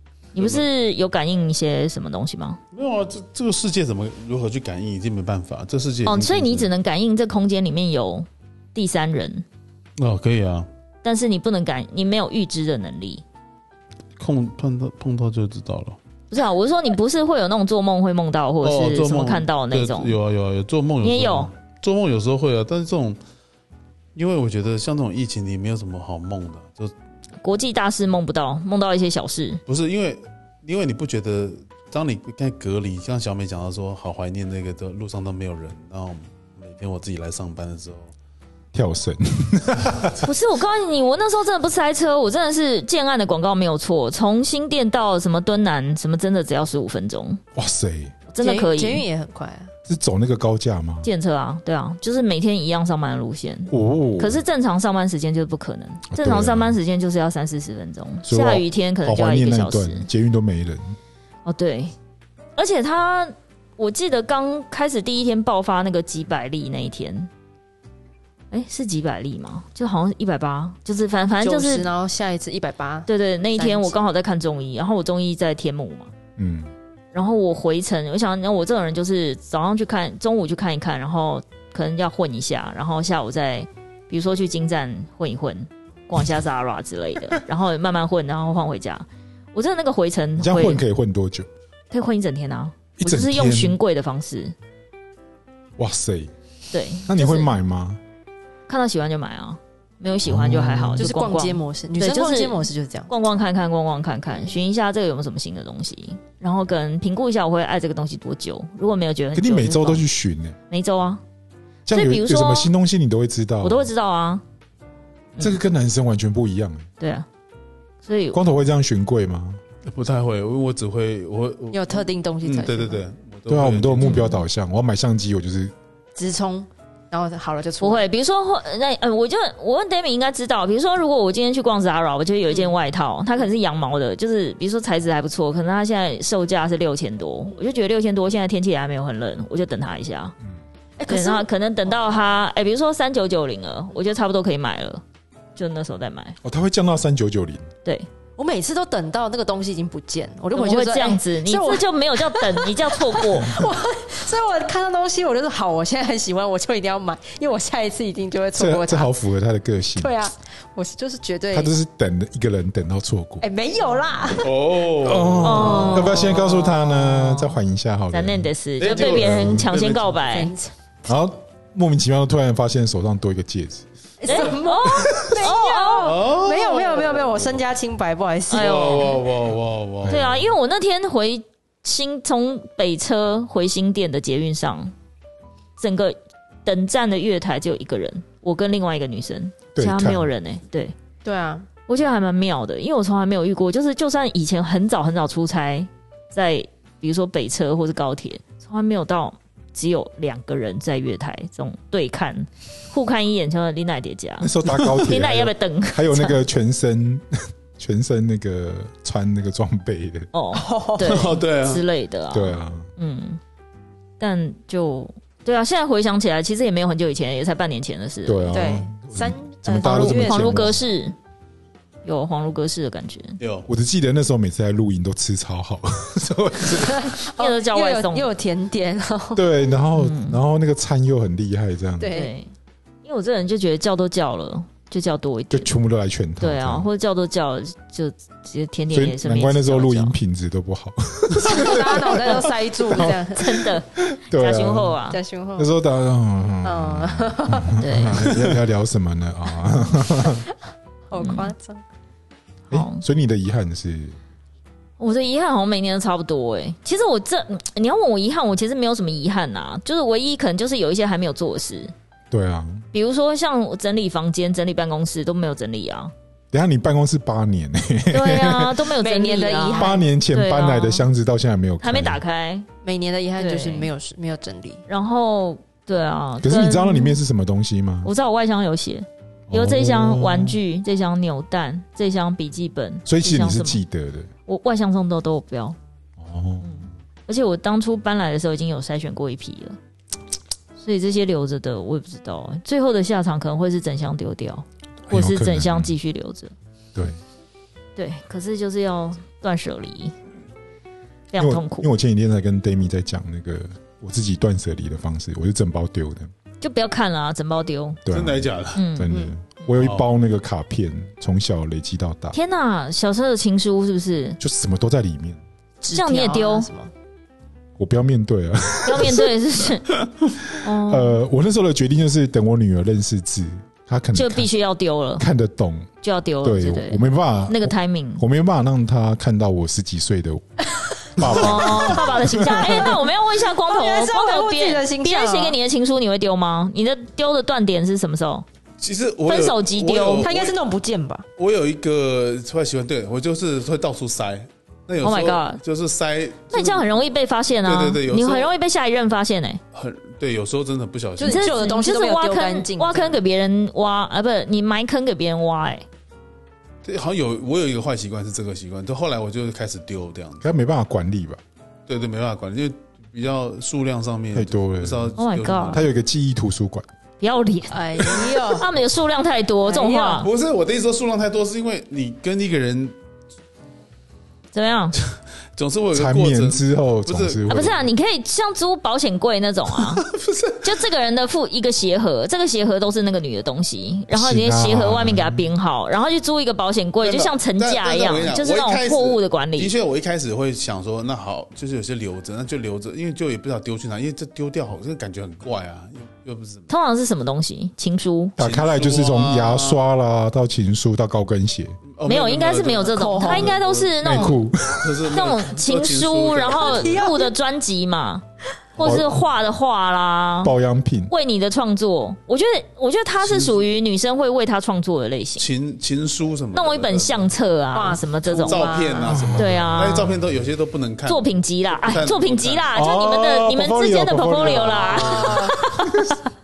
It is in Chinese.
你不是有感应一些什么东西吗？没有啊，这这个世界怎么如何去感应已经没办法，这世界已经哦，所以你就是只能感应这空间里面有第三人，哦可以啊，但是你不能感，你没有预知的能力。碰碰到碰到就知道了。不是啊，我是说你不是会有那种做梦会梦到，或哦者是做什么梦看到的那对种？有啊有啊有做梦有你也时候有做梦有时候会啊，但是这种因为我觉得像这种疫情你没有什么好梦的，就国际大事梦不到，梦到一些小事。不是因为，因为你不觉得，当你在隔离，像小美讲到说，好怀念那个的路上都没有人，然后每天我自己来上班的时候，跳绳，不是，我告诉你，我那时候真的不塞车，我真的是建案的广告没有错，从新店到什么敦南，什么真的只要十五分钟， 哇塞，真的捷运可以。捷运也很快啊，是走那个高架吗？建车啊，对啊，就是每天一样上班的路线。哦，可是正常上班时间就是不可能，正常上班时间就是要三四十分钟，啊所以我下雨天可能好就要怀一念个那一小时。段，捷运都没人，哦，对，而且他，我记得刚开始第一天爆发那个几百例那一天，哎、是几百例吗？就好像一百八，就是反反正就90是然后下一次一百八，对对，那一天三级我刚好在看中医，然后我中医在天母嘛，嗯，然后我回程，我想，那我这种人就是早上去看，中午去看一看，然后可能要混一下，然后下午再比如说去金站混一混，逛一下 Zara 之类的，然后慢慢混，然后换回家。我真的那个回程你这样回混可以混多久？可以混一整天啊，一我就整是用天，巡柜的方式，哇塞，对。那你会就是买吗？看到喜欢就买啊，没有喜欢就还哦好，就是逛逛街逛模式，女生就是逛街模式就是这样。逛逛看看，逛逛看看，寻一下这个有没有什么新的东西，然后跟评估一下我会爱这个东西多久。如果没有觉得很可久，你每周都就去巡呢、放每周啊，这样所以有比如有说什么新东西你都会知道，我都会知道啊。嗯这个跟男生完全不一样、欸对啊，所以光头会这样巡柜吗？不太会，我只会我会我你有特定东西嗯才去对对吗，对，啊对啊，我们都有目目标导向。我要买相机，我就是直冲然后好了就出不会，比如说，或那嗯，我就我问 d a m i 应该知道，比如说，如果我今天去逛 Zara，我就有一件外套，它可能是羊毛的，就是比如说材质还不错，可能它现在售价是六千多，我就觉得六千多，现在天气也还没有很冷，我就等它一下。哎，可对，是然后可能等到它，哎、比如说三九九零了，我觉得差不多可以买了，就那时候再买。哦，它会降到三九九零，对，我每次都等到那个东西已经不见，我就怎么回去会说这样哎子？你所以我这就没有叫 等，你叫错过。哎所以我看到东西，我就说好，我现在很喜欢，我就一定要买，因为我下一次一定就会错这过这它。好符合他的个性。对啊，我是就是绝对他就是等一个人等到错过哎、。没有啦，哦，哦，要不要先告诉他呢？再缓一下好了。咱那的是哎就被别人抢先告白，真是然后莫名其妙突然发现手上多一个戒指，什 么？哦没有没有没有没有，我身家清白，不好意思。哎呦哇哇哇哎哇哇！对啊，因为我那天回新从北车回新店的捷运上，整个等站的月台只有一个人，我跟另外一个女生，对其他看没有人哎、对。对啊，我觉得还蛮妙的，因为我从来没有遇过，就是就算以前很早很早出差，在比如说北车或是高铁，从来没有到只有两个人在月台这种对看、互看一眼，就林奈叠加那，时候搭 高铁林奈还要有不要等？还有那个全身 全身那个穿那个装备的， 哦， 对哦 对啊，之类的啊，对啊，嗯，但就对啊，现在回想起来，其实也没有很久以前，也才半年前的事。对啊，对，三怎么呃大家都这么月讲恍啊如隔世，有恍如隔世的感觉。有我只记得那时候每次在录影都吃超 好，所以又有叫又外有送又有甜点，然后对，然后嗯然后那个餐又很厉害，这样对，对，因为我这人就觉得叫都叫了，就叫多一就点。全部都来全套，对这啊，样或者叫都叫，就直接甜所点也以是。难怪那时候录音叫品质都不好， 大家脑袋都塞住这样，真的对假胸后啊，啊，在胸后那。时候大家嗯嗯，对，要要聊什么呢 啊？好夸张！哎好，所以你的遗憾是我的遗憾好像每年都差不多哎、其实我这嗯你要问我遗憾，我其实没有什么遗憾呐、就是唯一可能就是有一些还没有做的事，对啊，比如说像我整理房间、整理办公室都没有整理啊，等一下你办公室八年呢， 对啊，都没有整理、啊、每年的遗 憾八年前对啊搬来的箱子到现在没有还没打。开，每年的遗憾就是对没有没有整理，然后对啊，可是你知道那跟里面是什么东西吗？我知道我外箱有写，比如这一箱玩哦，具、这箱扭蛋、这箱笔记本，所以其实你这是箱什么记得的我外箱中都都有标。哦。嗯而且我当初搬来的时候已经有筛选过一批了，所以这些留着的我也不知道，最后的下场可能会是整箱丢掉，哎或是整箱继续留着。对，对，可是就是要断舍离，因非常为我痛苦因为，我前几天才跟 Demi 在讲那个我自己断舍离的方式，我是整包丢的，就不要看了、啊，整包丢。对啊，真的假的？嗯，哦真的嗯我有一包那个卡片，从小累积到大，天哪，小时候的情书是不是？就什么都在里面，这样你也丢纸条啊我不要面对啊。要面对是不是？ 哦， 呃，我那时候的决定就是等我女儿认识字，她可能就看必须要丢了，看得懂，就要丢了，对对不我对？没办法那个 timing。我没有办法让他看到我十几岁的爸爸。哦，爸爸的 形象。哎、那我们要问一下光头，哦原来是要光维头护自己别的形别人象写啊给你的情书，你会丢吗？你的丢的断点是什么时候？其实我有分手即丢我什么有他应该是那种不见吧？我有一个突然喜欢，对我就是会到处塞。那有时 Oh my 候 God 就是塞，那你这样很容易被发现啊！对对对有时你候很容易被下一任发现哎、很对，有时候真的不小心就。是旧的东西你都就没是有挖丢干坑净挖坑给别人挖啊，不是你埋坑给别人挖哎、对，好像有我有一个坏习惯是这个习惯，就后来我就开始丢这样子。他没办法管理吧？对对，没办法管，因为比较数量上面太多了不知道 Oh my 有什么 God 他有一个记忆图书馆，不要脸！哎呦，他们的数量太多，这种哎话、不是我的意思，说数量太多是因为你跟一个人怎么样？啊，总是会有一个缠过程绵，之后总不是是会不是啊，你可以像租保险柜那种啊，不是？就这个人的付一个鞋盒，这个鞋盒都是那个女的东西，然后你行的啊鞋盒外面给她编号，然后去租一个保险柜，就像成架一但但但我样跟你，讲就是那我一开种始货物的管的理。确，我一开始会想说，那好，就是有些留着，那就留着，因为就也不知道丢去哪，因为这丢掉好像感觉很怪啊，又又不是怎么通常是什么东西？情书？打开来就是从啊牙刷啦到情书到高跟鞋、哦没有，应该是没有这种，口红他应该都是那啊内种裤，就是那种情书，然后录的专辑嘛，或是画的画啦，保养品。为你的创作。我觉得，我觉得他是属于女生会为他创作的类型，情情书什么的，弄一本相册啊，哇什么这种照片啊什么的， 对啊那些照片都有些都不能看，作品集 啦，哎，看作品集啦，就看是你们的、哦你们之间的 portfolio， portfolio 啦，